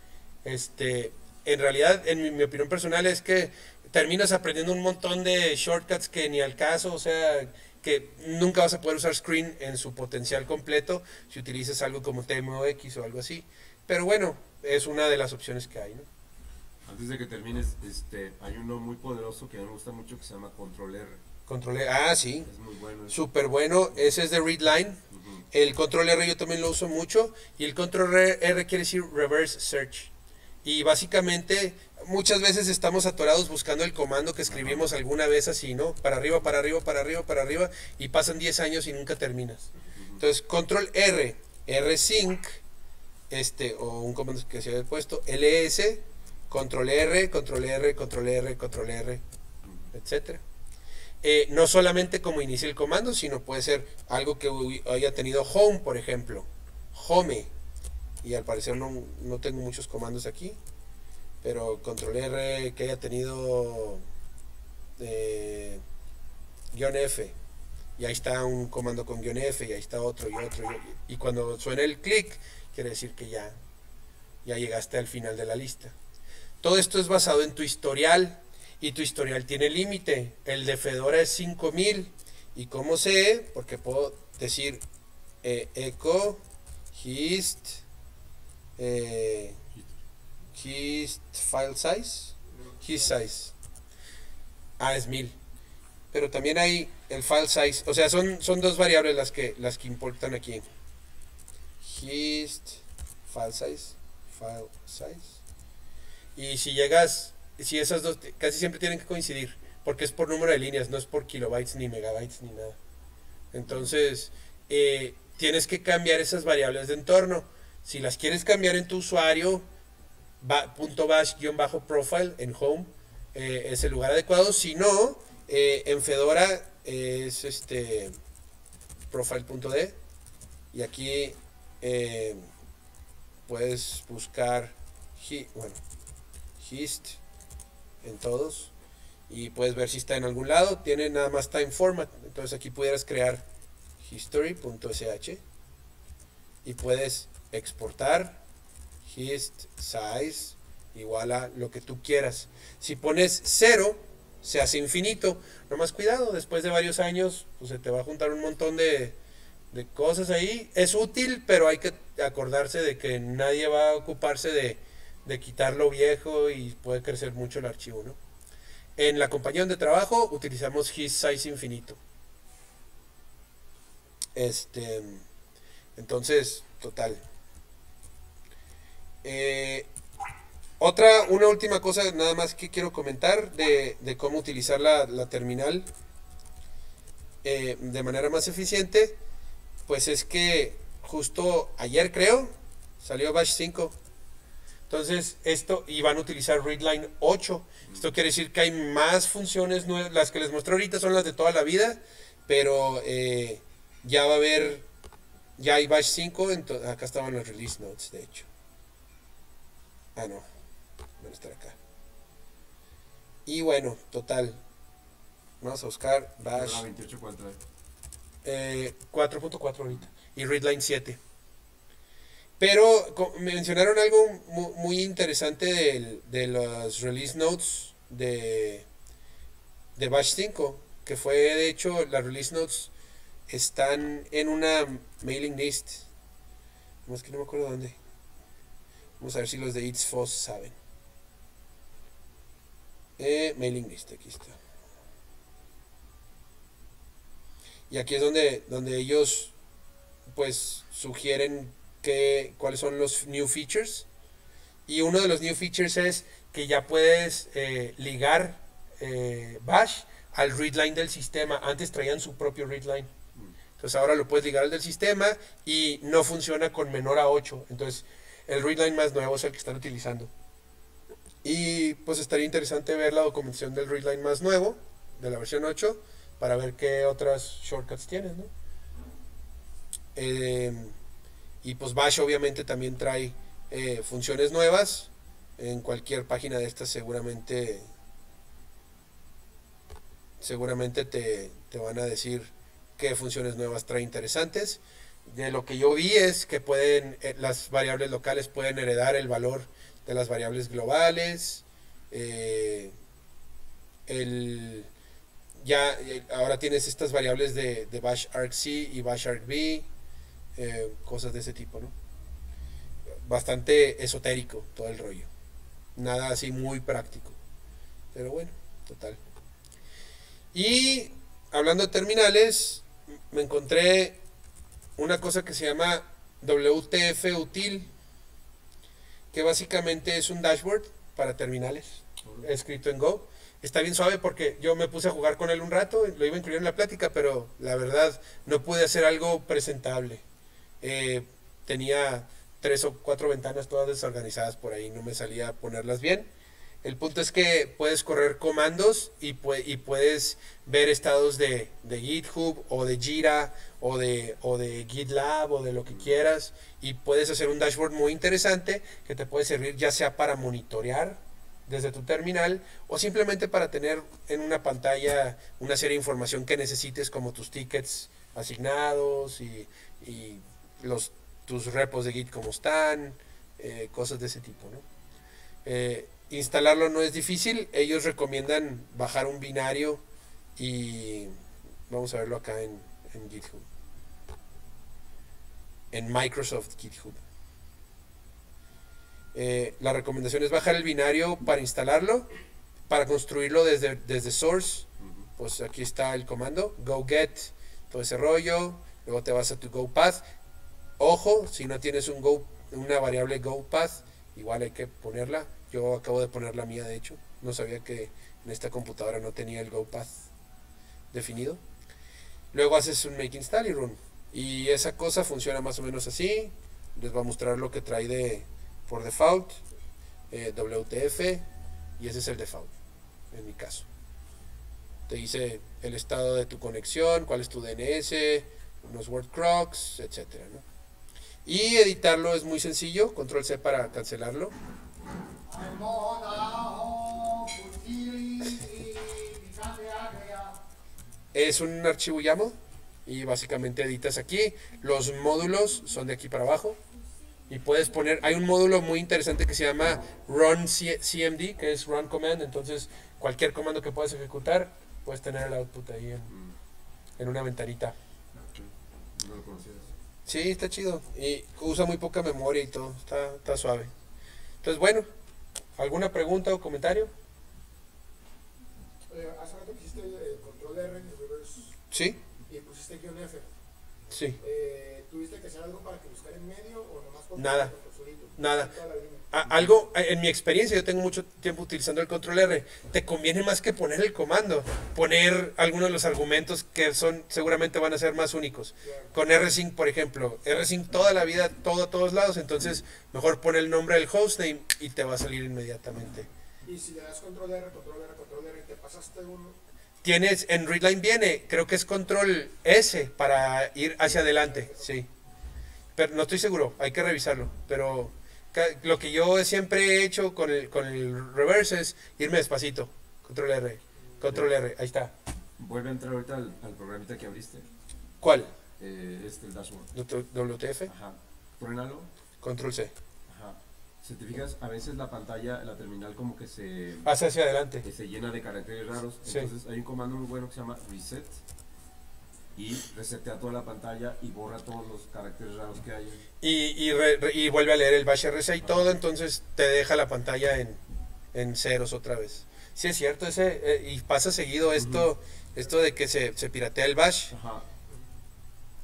Este, en realidad, en mi, opinión personal es que terminas aprendiendo un montón de shortcuts que ni al caso, o sea, que nunca vas a poder usar screen en su potencial completo si utilizas algo como TMOX o algo así. Pero bueno, es una de las opciones que hay. ¿no? Antes de que termines, este, hay uno muy poderoso que a mí me gusta mucho que se llama Control R. Control R, ah, sí. Es muy bueno. Súper bueno. Ese es de Readline. El Control R yo también lo uso mucho. Y el Control R, quiere decir Reverse Search. Y básicamente muchas veces estamos atorados buscando el comando que escribimos alguna vez así, ¿no? Para arriba, para arriba, para arriba, para arriba. Y pasan 10 años y nunca terminas. Entonces, Control R, R sync, este, o un comando que se había puesto, LS control R, control R, control R, control R, etc. Eh, no solamente como inicia el comando, sino puede ser algo que haya tenido home, por ejemplo. Home. Y al parecer no, tengo muchos comandos aquí. Pero control R que haya tenido eh, guion F. Y ahí está un comando con guion F y ahí está otro y otro. Y, y cuando suena el clic, quiere decir que ya, ya llegaste al final de la lista. Todo esto es basado en tu historial y tu historial tiene límite. El de Fedora es 5000. ¿Y cómo sé? Porque puedo decir eh, echo hist eh, hist file size hist size ah es 1000 pero también hay el file size o sea son, son dos variables las que las que importan aquí hist file size file size y si llegas, si esas dos casi siempre tienen que coincidir, porque es por número de líneas, no es por kilobytes ni megabytes ni nada. Entonces, eh, tienes que cambiar esas variables de entorno. Si las quieres cambiar en tu usuario, punto bash-profile en home eh, es el lugar adecuado. Si no, eh, en Fedora es este profile.d y aquí puedes buscar, hist en todos y puedes ver si está en algún lado. Tiene nada más time format. Entonces aquí pudieras crear history.sh y puedes exportar hist size igual a lo que tú quieras. Si pones cero, se hace infinito. No más cuidado, después de varios años, pues se te va a juntar un montón de, de cosas ahí. Es útil, pero hay que acordarse de que nadie va a ocuparse de de quitar lo viejo y puede crecer mucho el archivo, ¿no? En la compañía de trabajo utilizamos his size infinito. Este, entonces, total. Eh, Otra, una última cosa nada más que quiero comentar de, cómo utilizar la, terminal eh, de manera más eficiente, pues es que justo ayer creo salió Bash 5. Entonces, esto, y van a utilizar Readline 8. Esto quiere decir que hay más funciones nuevas. Las que les mostré ahorita son las de toda la vida, pero eh, ya va a haber, ya hay Bash 5. acá estaban los release notes, de hecho. Ah, no. Van a estar acá. Y bueno, total. Vamos a buscar Bash. 4.4 eh, ahorita. Y Readline 7. Pero mencionaron algo muy interesante de, de los release notes de, de Bash 5, que fue de hecho las release notes están en una mailing list. Más que no me acuerdo dónde. Vamos a ver si los de It's Foss saben. Eh, mailing list, aquí está. Y aquí es donde, donde ellos pues sugieren cuáles son los new features. Y uno de los new features es que ya puedes eh, ligar eh, Bash al readline del sistema. Antes traían su propio readline. Entonces ahora lo puedes ligar al del sistema y no funciona con menor a 8. Entonces el readline más nuevo es el que están utilizando. Y pues estaría interesante ver la documentación del readline más nuevo, de la versión 8, para ver qué otras shortcuts tienes, ¿no? Eh, y pues Bash obviamente también trae eh, funciones nuevas. En cualquier página de estas seguramente seguramente te, van a decir qué funciones nuevas trae interesantes. De lo que yo vi es que pueden eh, las variables locales pueden heredar el valor de las variables globales. Eh, ya ahora tienes estas variables de, de bash argc y bash argv eh, cosas de ese tipo, ¿no? Bastante esotérico todo el rollo. Nada así muy práctico. Pero bueno, total. Y hablando de terminales, me encontré una cosa que se llama WTF Util, que básicamente es un dashboard para terminales, escrito en Go. Está bien suave porque yo me puse a jugar con él un rato, lo iba a incluir en la plática, pero la verdad no pude hacer algo presentable. Eh, tenía tres o cuatro ventanas todas desorganizadas por ahí, no me salía a ponerlas bien. El punto es que puedes correr comandos y, y puedes ver estados de, GitHub o de Jira o de, o de GitLab o de lo que quieras y puedes hacer un dashboard muy interesante que te puede servir ya sea para monitorear desde tu terminal o simplemente para tener en una pantalla una serie de información que necesites como tus tickets asignados y los, tus repos de Git como están, eh, cosas de ese tipo. ¿no? Eh, instalarlo no es difícil, ellos recomiendan bajar un binario y vamos a verlo acá en, en GitHub. En Microsoft GitHub. Eh, la recomendación es bajar el binario para instalarlo, para construirlo desde, desde source. Pues aquí está el comando, go get, todo ese rollo. Luego te vas a tu go path. Ojo, si no tienes un go, una variable GoPath, igual hay que ponerla. Yo acabo de poner la mía, de hecho. No sabía que en esta computadora no tenía el GoPath definido. Luego haces un make install y run. Y esa cosa funciona más o menos así. Les voy a mostrar lo que trae de por default. Eh, WTF. Y ese es el default, en mi caso. Te dice el estado de tu conexión, cuál es tu DNS, unos word crocs, ¿no? Y editarlo es muy sencillo, control C para cancelarlo. Es un archivo YAML y básicamente editas aquí. Los módulos son de aquí para abajo. Y puedes poner, hay un módulo muy interesante que se llama run cmd, que es run command, entonces cualquier comando que puedas ejecutar, puedes tener el output ahí en, en una ventanita. No lo Sí, está chido. Y usa muy poca memoria y todo. Está, está suave. Entonces, bueno, ¿alguna pregunta o comentario? Eh, hace rato pusiste el control R en reverse. Sí. Y pusiste guion F. Sí. Eh, ¿Tuviste que hacer algo para que buscara en medio o nomás por Nada. Nada. Algo, en mi experiencia, yo tengo mucho tiempo utilizando el control R, te conviene más que poner el comando, poner algunos de los argumentos que son seguramente van a ser más únicos. Con rsync, por ejemplo, rsync toda la vida, todo a todos lados, entonces mejor pon el nombre del hostname y te va a salir inmediatamente. Y si le das control R, control R, control R y te pasaste uno. Tienes, en readline viene, creo que es control S para ir hacia adelante, sí. Pero no estoy seguro, hay que revisarlo. Pero lo que yo siempre he hecho con el, con el reverse es irme despacito. Control R, control R, ahí está. Vuelve a entrar ahorita al, al programita que abriste. ¿Cuál? Eh, este, el dashboard. WTF. Ajá. Truénalo. Control C. Ajá. Si te fijas, a veces la pantalla, la terminal como que se... Hace hacia adelante. Que se llena de caracteres raros. Entonces hay un comando muy bueno que se llama reset y resetea toda la pantalla y borra todos los caracteres raros que hay. Y, y, vuelve a leer el bash RC y todo, entonces te deja la pantalla en, en ceros otra vez. Sí es cierto, ese eh, y pasa seguido esto esto de que se, se, piratea el bash. Ajá.